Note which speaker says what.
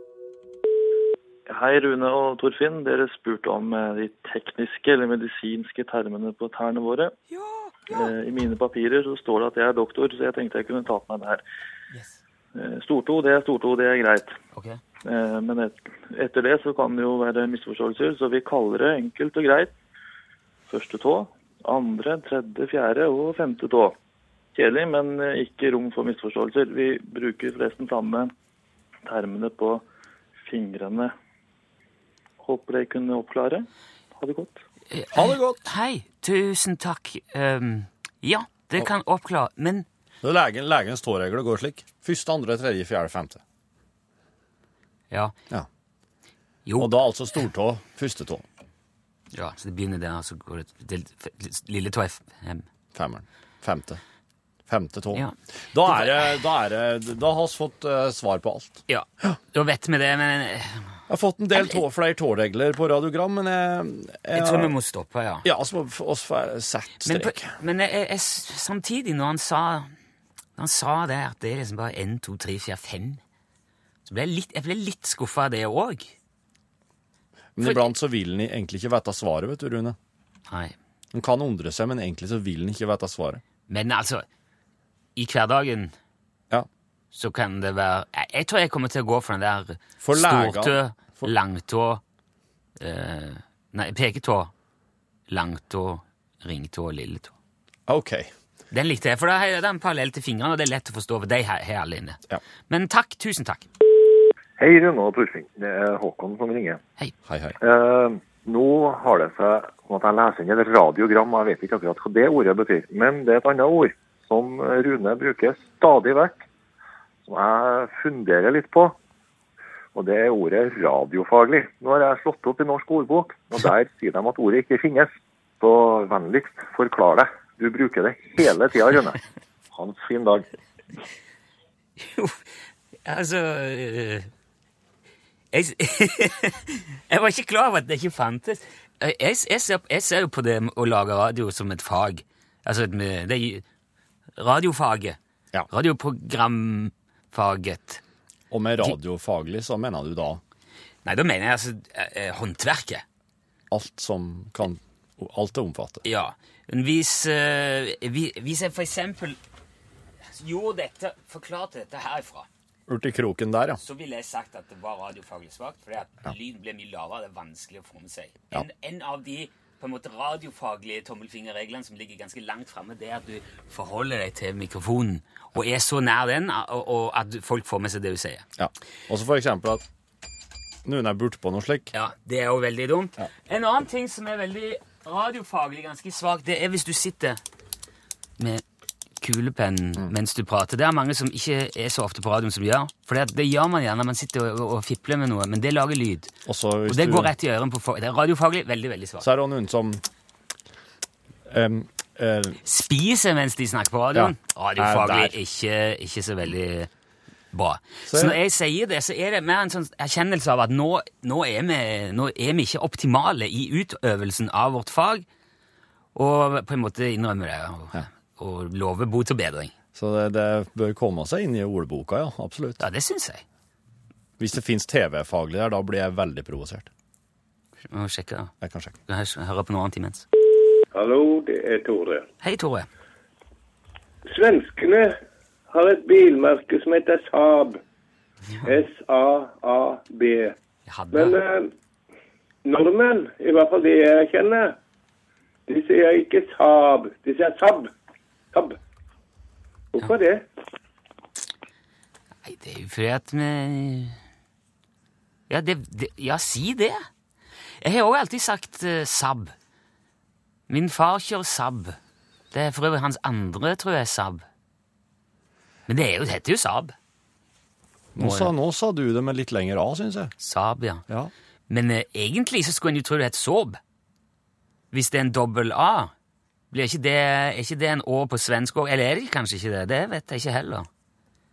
Speaker 1: Hei, Rune og Torfinn. Dere spurte om eh, de tekniske eller medisinske termene på tærne våre. Eh, I mine papirer så står det at jeg er doktor, så jeg tenkte jeg kunne ta på meg det her. Eh, Stortå, det er stortå, det er greit.
Speaker 2: Ok.
Speaker 1: Eh, Men et, etter det så kan det jo være misforståelser, så vi kaller det enkelt og greit. Første tå, andre, tredje, fjerde og femte tå. Kjedelig, men eh, ikke rom for misforståelser. Vi bruker forresten samme termene på fingrene. Håper dere kunne oppklare. Ha det godt.
Speaker 3: Ha det godt.
Speaker 2: Hei, tusen takk. Ehm, ja, det kan oppklare, men
Speaker 3: Det er legen, legens tåregler går slik. Første, andre, tredje, fjerde, femte.
Speaker 2: Ja.
Speaker 3: Ja.
Speaker 2: Jo.
Speaker 3: Og da altså stortå, første tå,
Speaker 2: ja Ehm, så det begynner der, og så går det til lille tå er f- em,
Speaker 3: femmeren, femte, Femte tå.
Speaker 2: Ja.
Speaker 3: Da er det Da, er det, da har vi fått eh, svar på alt.
Speaker 2: Ja, da vet vi det, men eh,
Speaker 3: Jeg har fått en del tå, flere tåregler på radiogram, men jeg,
Speaker 2: jeg tror vi må stoppe, ja.
Speaker 3: Ja, altså, oss får sett
Speaker 2: Men, på,
Speaker 3: strek.
Speaker 2: men jeg, jeg, jeg, samtidig, når han sa Når han sa det at det er liksom bare 1, 2, 3, 4, 5 Så ble jeg litt, jeg ble litt skuffa av det òg.
Speaker 3: Men
Speaker 2: for-
Speaker 3: iblant så vil han egentlig ikke vite svaret, vet du, Rune.
Speaker 2: Nei.
Speaker 3: Han kan undre seg, men egentlig så vil han ikke vite svaret.
Speaker 2: Men altså, i hverdagen
Speaker 3: Ja.
Speaker 2: så kan det være Jeg, jeg tror jeg kommer til å gå for den der
Speaker 3: For lega.
Speaker 2: stortå,
Speaker 3: For-
Speaker 2: langtå eh, Nei, peketå, langtå, ringtå, lilletå.
Speaker 3: OK.
Speaker 2: Den likte jeg, for da er det en parallell til fingrene, og det er lett å forstå. for de her, her alle inne.
Speaker 3: Ja.
Speaker 2: Men takk. Tusen takk.
Speaker 4: Hei, Rune og Torfinn. Det er Håkon som ringer.
Speaker 3: Hei, hei.
Speaker 4: Eh, nå har det seg sånn at jeg leser inn et radiogram, og jeg vet ikke akkurat hva det ordet betyr. Men det er et annet ord som Rune bruker stadig vekk, som jeg funderer litt på. Og det er ordet radiofaglig. Nå har jeg slått opp i norsk ordbok, og der sier de at ordet ikke finnes. Så vennligst forklar deg. Du bruker det hele tida, Rune. Hans fin dag.
Speaker 2: Jo, altså øh, jeg, s- jeg var ikke klar over at det ikke fantes. Jeg, jeg, ser, jeg ser jo på det med å lage radio som et fag. Altså et med, det, er jo- radiofaget.
Speaker 3: Ja.
Speaker 2: Radioprogramfaget.
Speaker 3: Og med radiofaglig så mener du da
Speaker 2: Nei, da mener jeg altså eh, håndverket.
Speaker 3: alt som kan Alt det omfatter.
Speaker 2: Ja. Men Hvis, eh, vi- hvis jeg for eksempel gjorde dette, forklarte dette herifra,
Speaker 3: Urti kroken der, ja.
Speaker 2: så ville jeg sagt at det var radiofaglig svakt, fordi at lyden ble mye lavere, det er vanskelig å få med seg.
Speaker 3: Ja.
Speaker 2: En, en av de på en måte radiofaglige tommelfingerreglene som ligger ganske langt framme, det er at du forholder deg til mikrofonen og er så nær den og, og at folk får med seg det du sier.
Speaker 3: ja. Og så for eksempel at noen er burt på noe slik.
Speaker 2: Ja, Det er jo veldig dumt. En annen ting som er veldig radiofaglig ganske svak, det er hvis du sitter med kulepennen mens du prater. Det er mange som ikke er så ofte på radioen som gjør. For det, det gjør man gjerne, man sitter og, og fipler med noe, men det lager lyd.
Speaker 3: Og så hvis
Speaker 2: Og det
Speaker 3: du-
Speaker 2: går rett i ørene på folk. Det er radiofaglig veldig veldig svakt.
Speaker 3: Så er det også noen som em, eh,
Speaker 2: Spiser mens de snakker på radioen.
Speaker 3: Ja. Nei, der.
Speaker 2: Radiofaglig ikke, ikke så veldig bra. Så,
Speaker 3: Så-
Speaker 2: når jeg sier det, så er det mer en sånn erkjennelse av at nå, nå, er, vi, nå er vi ikke optimale i utøvelsen av vårt fag, og på en måte innrømmer det og, og lover bot og bedring.
Speaker 3: Så det, det bør komme seg inn i ordboka, ja. Absolutt.
Speaker 2: Ja, det syns jeg.
Speaker 3: Hvis det fins TV-faglig der, da blir jeg veldig provosert.
Speaker 2: Vi må sjekke.
Speaker 3: Jeg kan sjekke.
Speaker 2: Vi hø- hører på noe annet imens.
Speaker 5: Hallo, det er Tore.
Speaker 2: Hei, Tore.
Speaker 5: Svenskene har et bilmerke som heter Saab. S-A-A-B.
Speaker 2: Jeg hadde
Speaker 5: Men eh, nordmenn, i hvert fall de jeg kjenner, de sier ikke Saab. De sier Saab. Saab. Hvorfor det?
Speaker 2: Nei, det er jo fordi at vi ja, det, det, ja, si det. Jeg har jo alltid sagt eh, Saab. Min far kjører Saab. Det er for øvrig hans andre, tror jeg, Saab. Men det, er jo, det heter jo Saab.
Speaker 3: Nå sa, nå sa du det med litt lenger A, syns jeg.
Speaker 2: Saab, ja.
Speaker 3: Ja.
Speaker 2: Men eh, egentlig så skulle en jo tro det het Saab. Hvis det er en dobbel A, blir ikke det, er ikke det en Å på svensk òg? Eller er det kanskje ikke det? Det vet jeg ikke heller.